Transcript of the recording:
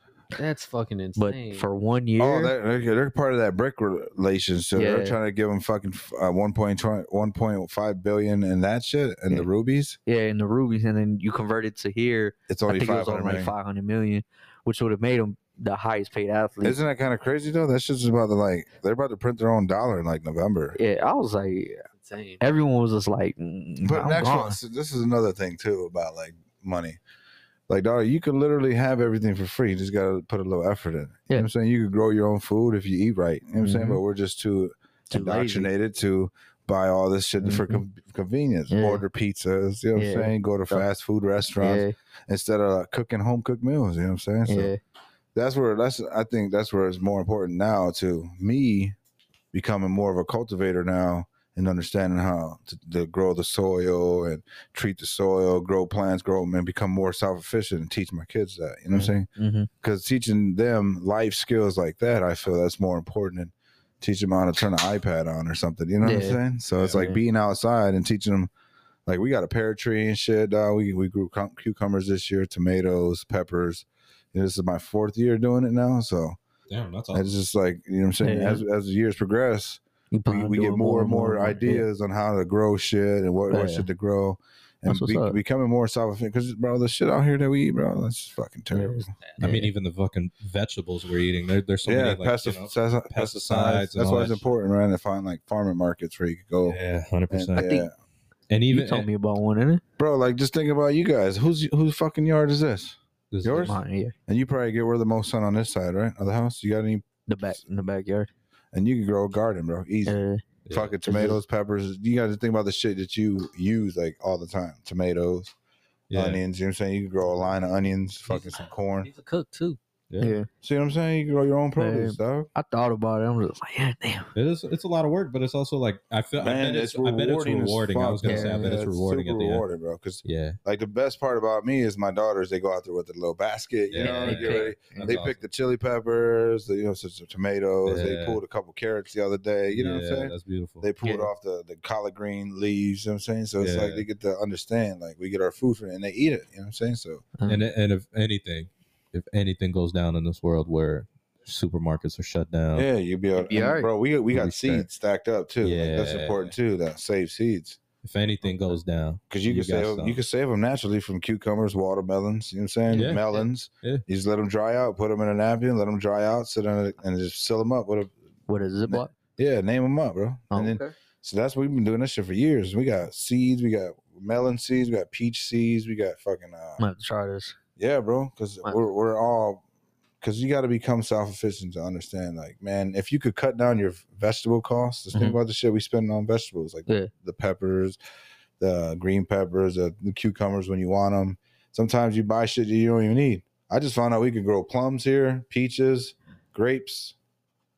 That's fucking But insane. for one year, Oh, they're, they're, they're part of that brick relation. So Yeah. they're trying to give them fucking uh, 1.20 1.5 billion and that shit and the Yeah. rubies. yeah, in the rubies, and then you convert it to here. It's I only think it was 500 only like million. five hundred million, which would have made him the highest paid athlete. Isn't that kind of crazy though? That's just about to like they're about to print their own dollar in like November. yeah, I was like, insane. everyone was just like, mm, But I'm next gone. one, so this is another thing too about like money. Like, daughter, you could literally have everything for free. You just got to put a little effort in. You know Yeah. what I'm saying? You could grow your own food if you eat right. You know what I'm saying? Mhm. But we're just too, Too lazy. indoctrinated to buy all this shit for Mhm. con- convenience. Yeah. Order pizzas, you know what Yeah. I'm saying? Go to fast food restaurants instead of like, cooking home cooked meals. You know what yeah, I'm saying? So yeah, that's where that's I think that's where it's more important now to me becoming more of a cultivator now and understanding how to, to grow the soil and treat the soil, grow plants, grow them, and become more self efficient and teach my kids that. You know what I'm saying? hmm Because teaching them life skills like that, I feel that's more important than teaching them how to turn an iPad on or something. You know what Yeah. I'm saying? So it's Yeah. like being outside and teaching them. Like we got a pear tree and shit. dawg. we we grew cum- cucumbers this year, tomatoes, peppers. And this is my fourth year doing it now, so Damn, that's it's just like you know what I'm saying. Oh. Yeah. As as the years progress, You plan we, on we get doing more and more, yeah. ideas on how to grow shit and what, what Yeah. shit to grow and That's what's be, up. becoming more self because bro the shit out here that we eat bro that's just fucking terrible I mean, even the fucking vegetables we're eating. There, there's so yeah, many like, pestic- you know, pesticides, pesticides and that's all why that it's shit. important man to find like farming markets where you could go yeah, hundred and, percent. yeah. And You even told me about one, innit? bro like just think about you guys whose whose fucking yard is this This- Yours? Mine, yeah, and you probably get where the most sun on this side right of the house you got any the back in the backyard. and you can grow a garden bro easy Yeah, Yeah. fucking tomatoes peppers you got to think about the shit that you use like all the time tomatoes Yeah, onions. You know what I'm saying? You can grow a line of onions, fucking some corn. He's a cook too. Yeah. yeah. See what I'm saying? You can grow your own produce, dog. I thought about it. I'm just like, yeah, damn. it is. It's a lot of work, but it's also like I feel. I bet it's, I bet it's as rewarding. I fuck, was gonna say I man. bet Yeah, it's rewarding super at the end. rewarding, bro. Because Yeah, like the best part about me is my daughters. They go out there with a little basket. Yeah, You know, they get pick. ready. That's they awesome. pick the chili peppers. The, you know, some, some tomatoes. Yeah. They pulled a couple carrots the other day. You know what Yeah, I'm saying? That's beautiful. They pulled Yeah. off the, the collard green leaves, you know what I'm saying? So it's Yeah. like they get to understand, like we get our food from it and they eat it, you know what I'm saying? So Mm-hmm. And and if anything, if anything goes down in this world where supermarkets are shut down, Yeah, you'd be able be and, alright. bro. We we Really got stacked. seeds stacked up too. Like, that's Yeah. important too. That save seeds if anything goes down, because you, You can save got 'em- some. you can save them naturally from cucumbers, watermelons. You know what I'm saying? Yeah, yeah, Melons. yeah. You just let them dry out. Put them in a napkin. Let them dry out. Sit on it and just seal them up with a With a Ziploc. yeah. Name them up, bro. Oh, and then okay. so that's what we've been doing this shit for years. We got seeds. We got melon seeds. We got peach seeds. We got fucking I'm uh, gonna have to try this. yeah, bro. Because Wow. we're we're all. Because you got to become self-efficient to understand, like, man, if you could cut down your vegetable costs, just Mhm. think about the shit we spend on vegetables, like Yeah. the peppers, the green peppers, the, the cucumbers when you want them. Sometimes you buy shit that you don't even need. I just found out we could grow plums here, peaches, grapes,